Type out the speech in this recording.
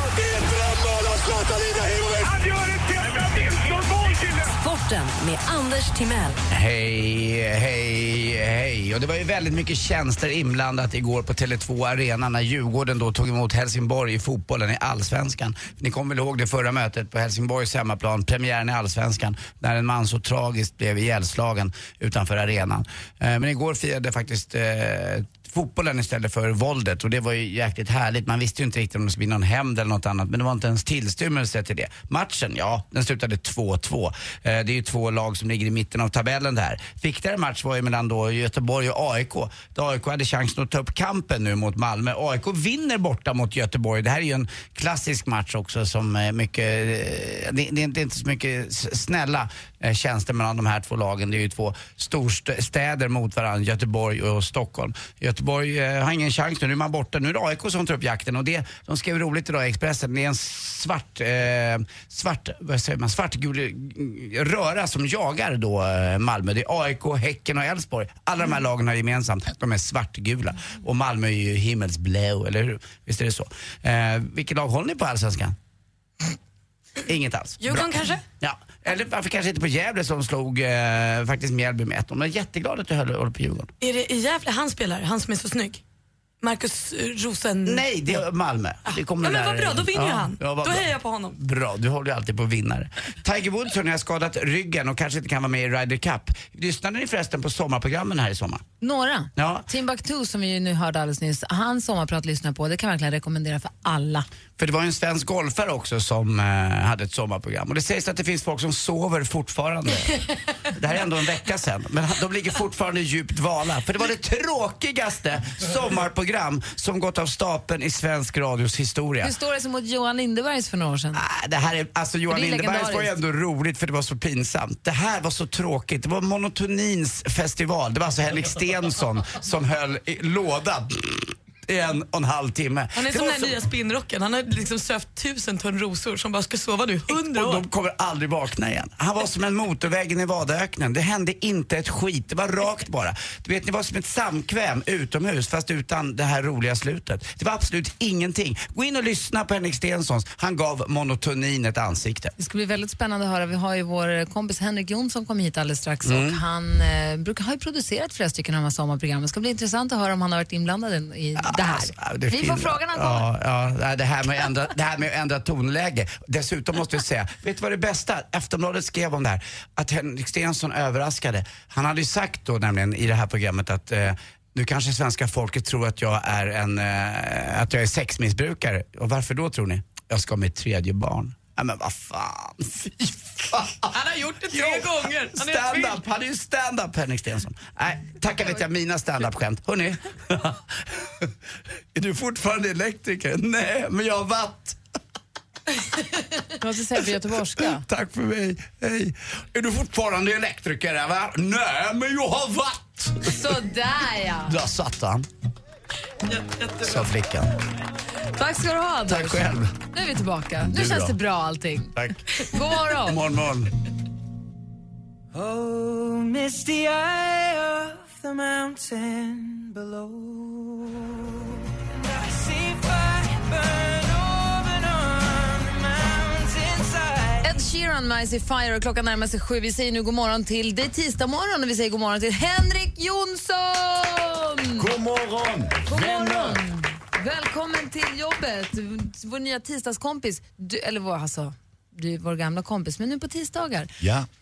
Sporten med Anders Timell. Hej, hej, hej. Och det var ju väldigt mycket tjänster inblandat igår på Tele2 Arena när Djurgården då tog emot Helsingborg i fotbollen i Allsvenskan. Ni kommer väl ihåg det förra mötet på Helsingborgs hemmaplan, premiären i Allsvenskan, när en man så tragiskt blev ihjälslagen utanför arenan. Eh, Men igår firade faktiskt eh, fotbollen istället för våldet och det var ju jäkligt härligt. Man visste ju inte riktigt om det skulle bli någon hämnd eller något annat men det var inte ens tillstymmelse till det. Matchen, ja, den slutade 2-2. Eh, Det är ju ju två lag som ligger i mitten av tabellen där. Viktigare match var ju mellan då Göteborg och AIK. Där AIK hade chansen att ta upp kampen nu mot Malmö. AIK vinner borta mot Göteborg. Det här är ju en klassisk match också som är mycket... eh, Det, det är inte inte så mycket s- snälla eh, tjänster mellan de här två lagen. Det är ju två storstäder mot varandra, Göteborg och Stockholm. Göteborg eh, har ingen chans nu, nu är man borta. Nu är det AIK som tar upp jakten och det, de skrev roligt idag i Expressen, det är en svart, eh, svart, vad säger man, svartgul eh, röra som jagar då eh, Malmö. Det är AIK, Häcken och Elfsborg. Alla de här lagen har gemensamt, de är svartgula. Och Malmö är ju himmelsblå, eller hur? Visst är det så? Eh, vilket lag håller ni på i Allsvenskan? Inget alls. Djurgården Bra. kanske? Ja, eller varför kanske inte på Gävle som slog eh, faktiskt Mjällby med 1 Jag är jätteglad att du höll, håller på Djurgården. Är det i Gävle han spelar, han som är så snygg? Markus eh, Rosen... Nej, det är Malmö. Det kommer Ah. Ja, men där vad bra, då igen. vinner ju Ja, han. ja, vad då bra. hejar jag på honom. Bra, du håller ju alltid på vinnare. Tiger Woods har har skadat ryggen och kanske inte kan vara med i Ryder Cup. Lyssnade ni förresten på sommarprogrammen här i sommar? Några. Ja. Timbuktu som vi ju nu hörde alldeles nyss, hans sommarprat lyssnar på. Det kan jag verkligen rekommendera för alla. För det var ju en svensk golfare också som eh, hade ett sommarprogram. Och det sägs att det finns folk som sover fortfarande. det här är ändå en vecka sedan. Men de ligger fortfarande i djup dvala. För det var det tråkigaste sommarprogram som gått av stapeln i svensk radios historia. Hur står det sig mot Johan Lindebergs för några år sedan? Det här är, alltså Johan Det är Lindebergs var ju legendariskt. ändå roligt för det var så pinsamt. Det här var så tråkigt. Det var monotonins festival. Det var alltså Henrik Stenson som höll i låda i en och en halv timme. Han är Det som var den här så- nya spinnrocken, han har liksom sövt tusen ton rosor som bara ska sova nu i hundra Och år. de kommer aldrig vakna igen. Han var som en motorväg i Nevadaöknen. Det hände inte ett skit. Det var rakt bara. Du vet, det var som ett samkväm utomhus fast utan det här roliga slutet. Det var absolut ingenting. Gå in och lyssna på Henrik Stensons. Han gav monotonin ett ansikte. Det ska bli väldigt spännande att höra. Vi har ju vår kompis Henrik Jonsson kom hit alldeles strax Mm. och han eh, brukar, har ju producerat flera stycken av de här sommarprogrammen. Det ska bli intressant att höra om han har varit inblandad i i det Ja, här. Alltså, äh, det Vi får fin- frågan han kommer. ja, ja, nej, det, här med att ändra, det här med att ändra tonläge. Dessutom måste vi säga, vet du vad det bästa? Aftonbladet skrev om det här, att Henrik Stenson överraskade. Han hade ju sagt då nämligen i det här programmet att eh, nu kanske svenska folket tror att jag är en, eh, att jag är sexmissbrukare. Och varför då tror ni? Jag ska ha mitt tredje barn. Ja, men vad fan, fy Han har gjort det tre Jo, gånger! Han är helt vild. Stand-up, han är ju stand-up Henrik Stenson. Nej, tacka vet jag mina stand-up-skämt. Hörrni, är du fortfarande elektriker? Nej, men jag har vatt. Du måste säga på göteborgska. Tack för mig, hej. Är du fortfarande elektriker? Va? Nej, men jag har vatt. Sådär ja. Där satt han, sa flickan. Tack ska du ha Anders. Tack själv. Nu är vi tillbaka. Det Nu är känns bra. det bra allting. Tack. God morgon. morgon, morgon. Oh, misty eye of the mountain below. And I see fire burn over and on the mountainside. Ed Sheeran med I See Fire och klockan närmar sig sju. Vi säger nu god morgon till, det är tisdag morgon och vi säger god morgon till Henrik Jonsson! God morgon! God vänner! morgon! Välkommen till jobbet, vår nya tisdagskompis. Du, eller vår, alltså, du är vår gamla kompis, men nu på tisdagar. Ja.